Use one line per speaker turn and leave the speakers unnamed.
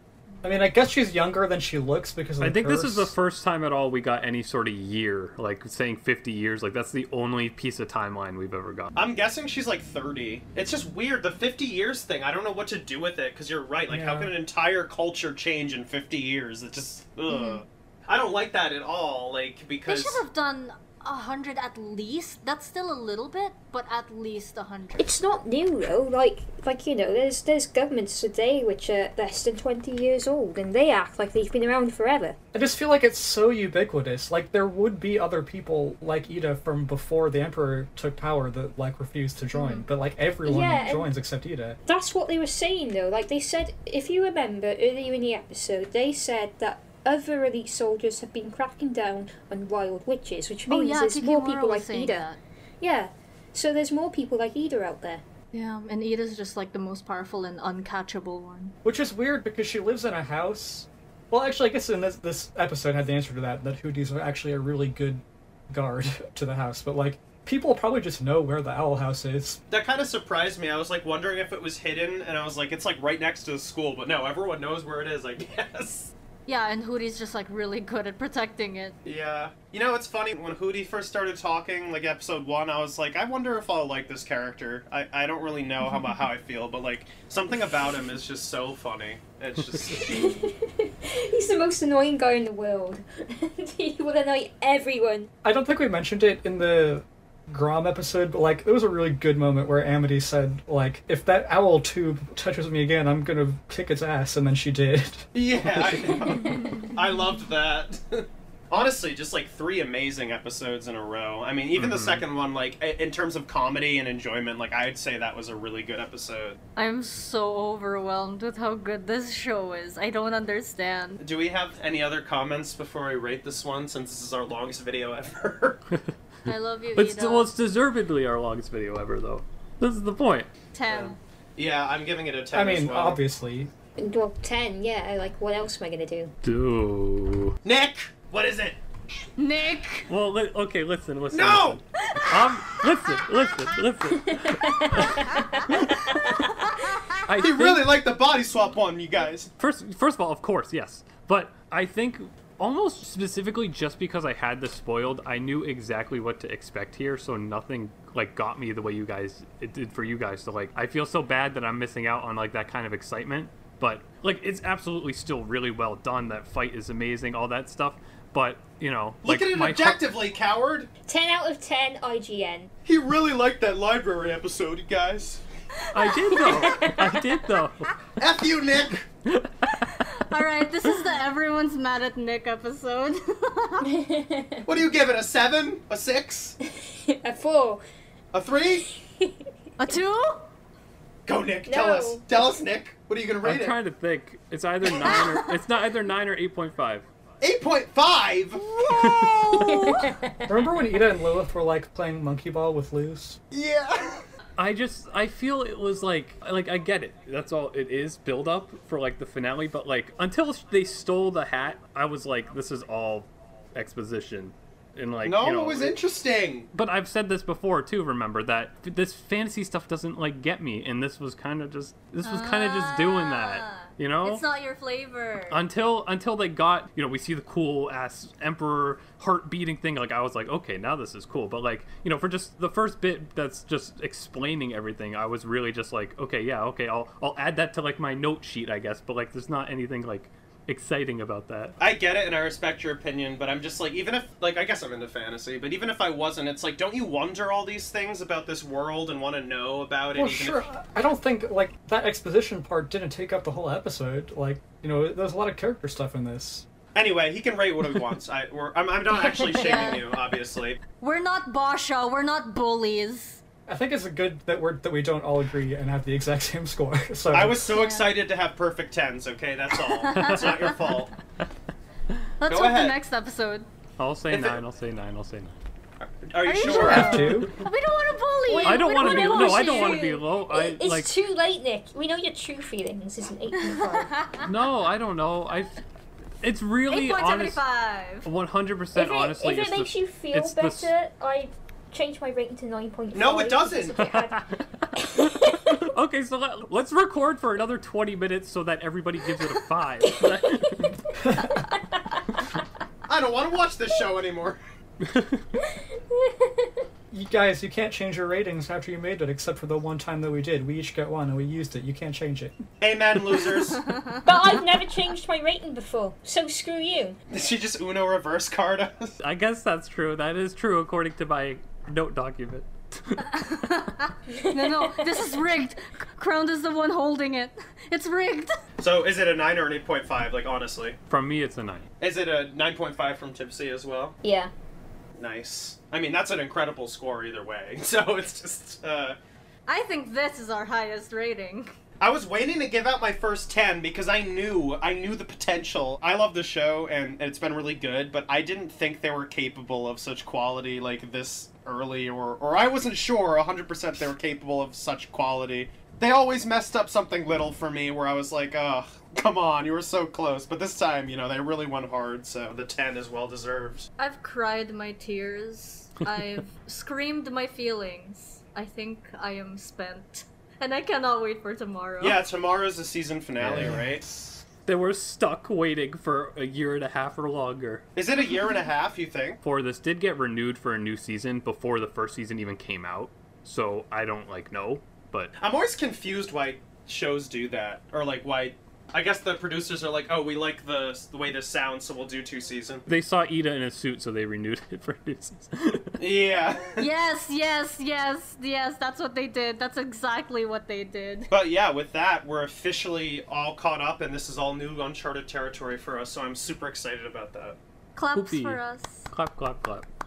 I mean, I guess she's younger than she looks because of
I
the
think this is the
curse.
first time at all we got any sort of year, like saying 50 years. Like, that's the only piece of timeline we've ever got.
I'm guessing she's like 30. It's just weird the 50 years thing. I don't know what to do with it because you're right. Like, how
Yeah.
can an entire culture change in 50 years? It just ugh. I don't like that at all. Like
They
because
should have done a hundred at least. That's still a little bit, but at least a hundred.
It's not new though. Like, like you know, there's there's governments today which are less than twenty years old, and they act like they've been around forever.
I just feel like it's so ubiquitous. Like there would be other people like Ida from before the Emperor took power that like refused to join,
Mm-hmm.
but like everyone
Yeah, and-
joins except Ida.
That's what they were saying though. Like they said, if you remember earlier in the episode, they said that other elite soldiers have been cracking down on wild witches, which
Oh,
means there's
Kiki
more
Mora
people
was
like
saying
Ida.
that.
Yeah. So there's more people like Ida out there.
Yeah, and Ida's just like the most powerful and uncatchable one.
Which is weird because she lives in a house. Well, actually, I guess in this, this episode had the answer to that. That Hooties are actually a really good guard to the house, but like people probably just know where the owl house is.
that kind of surprised me. I was like wondering if it was hidden, and I was like, it's like right next to the school, but no, everyone knows where it is. I guess.
Yeah, and Hootie's just like really good at protecting it.
Yeah. You know, it's funny when Hootie first started talking, like episode one, I was like, I wonder if I'll like this character. I, I don't really know how about how I feel, but like something about him is just so funny. It's just
He's the most annoying guy in the world. he will annoy everyone.
I don't think we mentioned it in the Grom episode, but like there was a really good moment where Amity said, like, if that owl tube touches me again, I'm gonna kick its ass, and then she did.
yeah. I, know. I loved that. Honestly, just like three amazing episodes in a row. I mean, even the second one, like i- in terms of comedy and enjoyment, like I'd say that was a really good episode.
I'm so overwhelmed with how good this show is. I don't understand.
Do we have any other comments before I rate this one? Since this is our longest video ever.
I love you,
It's,
Ida.
well, it's deservedly our longest video ever, though. This is the point.
Ten.
yeah, I'm giving it a ten.
I
as
mean,
well.
obviously,
Well, ten, yeah. Like, what else am I gonna do?
Do.
Nick, what is it?
Nick!
Well, li- okay, listen, listen.
No!
Listen. Um, listen, listen, listen. I
He
think-
really liked the body swap one, you guys.
First, first of all, of course, yes. But I think almost specifically just because I had this spoiled, I knew exactly what to expect here, so nothing like got me the way you guys it did for you guys. So like, I feel so bad that I'm missing out on like that kind of excitement. But like, it's absolutely still really well done. That fight is amazing, all that stuff. But you know, like
Look at it
my heart-
objectively, coward.
Ten out of ten, IGN.
He really liked that library episode, you guys.
I did though. I did though.
F you, Nick.
Alright, this is the Everyone's Mad at Nick episode.
What do you give it? A seven? A six?
A four.
A three?
A two?
Go, Nick. Tell us.
No.
Tell us, Nick. What are you gonna
I'm
rate
trying
it?
to think. It's either nine or it's not either nine or eight point five.
Eight point five.
Whoa!
remember when Ida and Lilith were like playing monkey ball with Luz?
Yeah.
I just I feel it was like like I get it. That's all it is build up for like the finale, but like until they stole the hat, I was like this is all exposition. And like
No,
you know,
it was interesting.
But I've said this before too, remember that f- this fantasy stuff doesn't like get me and this was kind of just this was kind of just doing that,
Ah.
you know?
It's not your flavor.
until until they got you know we see the cool ass emperor heart beating thing like i was like okay now this is cool but like you know for just the first bit that's just explaining everything i was really just like okay yeah okay i'll i'll add that to like my note sheet i guess but like there's not anything like exciting about that
I get it and I respect your opinion, but I'm just like, even if, like, I guess I'm into fantasy, but even if I wasn't, it's like, don't you wonder all these things about this world and want to know about it?
Well,
even
sure.
If,
I don't think like that exposition part didn't take up the whole episode. Like, you know, there's a lot of character stuff in this.
anyway, he can rate what he wants. I, we're, I'm, I'm not actually shaming you, obviously.
We're not Basha, we're not bullies.
I think it's good that we're that we don't all agree and have the exact same score. So
I was so excited to have perfect tens. Okay, that's all. It's not your fault.
Let's
Go
hope
ahead.
the next episode.
i'll say
If it-
nine i'll say nine i'll say nine
Are you,
Are you
sure?
sure?
have to.
We don't want to bully!
i don't
We
want to be
wanna
no i
bully.
don't want to be low i
It- it's
like
too late, Nick. We know your true feelings is an eight point five.
no i don't know i it's really honest
8.75.
100%
if it,
honestly
if it
it's
makes
the,
you feel
it's the
better,
s-
I change my rating to nine point five.
No, it doesn't.
okay, so let, let's record for another 20 minutes so that everybody gives it a five.
I don't want to watch this show anymore.
you guys, you can't change your ratings after you made it, except for the one time that we did. We each got one and we used it. You can't change it.
Amen, losers.
But I've never changed my rating before, so screw you.
Did she just Uno reverse card us?
I guess that's true. That is true according to my note document.
No, no, this is rigged. C- Crowned is the one holding it. It's rigged.
So is it a nine or an eight point five? Like honestly,
From me, it's a nine.
is it a nine point five from Tipsy as well?
Yeah.
Nice. I mean, that's an incredible score either way. So it's just. Uh,
I think this is our highest rating.
I was waiting to give out my first 10 because I knew I knew the potential. I love the show and it's been really good, but I didn't think they were capable of such quality like this early or or I wasn't sure 100% they were capable of such quality. They always messed up something little for me where I was like, "Ugh, come on, you were so close." But this time, you know, they really went hard, so the 10 is well deserved.
I've cried my tears. I've screamed my feelings. I think I am spent. And I cannot wait for tomorrow.
Yeah, tomorrow's the season finale, right?
They were stuck waiting for a year and a half or longer.
Is it a year and a half, you think?
For this did get renewed for a new season before the first season even came out, so I don't like know, but
I'm always confused why shows do that, or like why. I guess the producers are like, oh, we like the the way this sounds, so we'll do two season.
they saw Ida in a suit, so they renewed it for a new season.
Yeah.
Yes, yes, yes, yes, that's what they did. That's exactly what they did.
But yeah, with that, we're officially all caught up, and this is all new uncharted territory for us. So I'm super excited about that.
Claps
Poopy.
for us.
clap, clap, clap.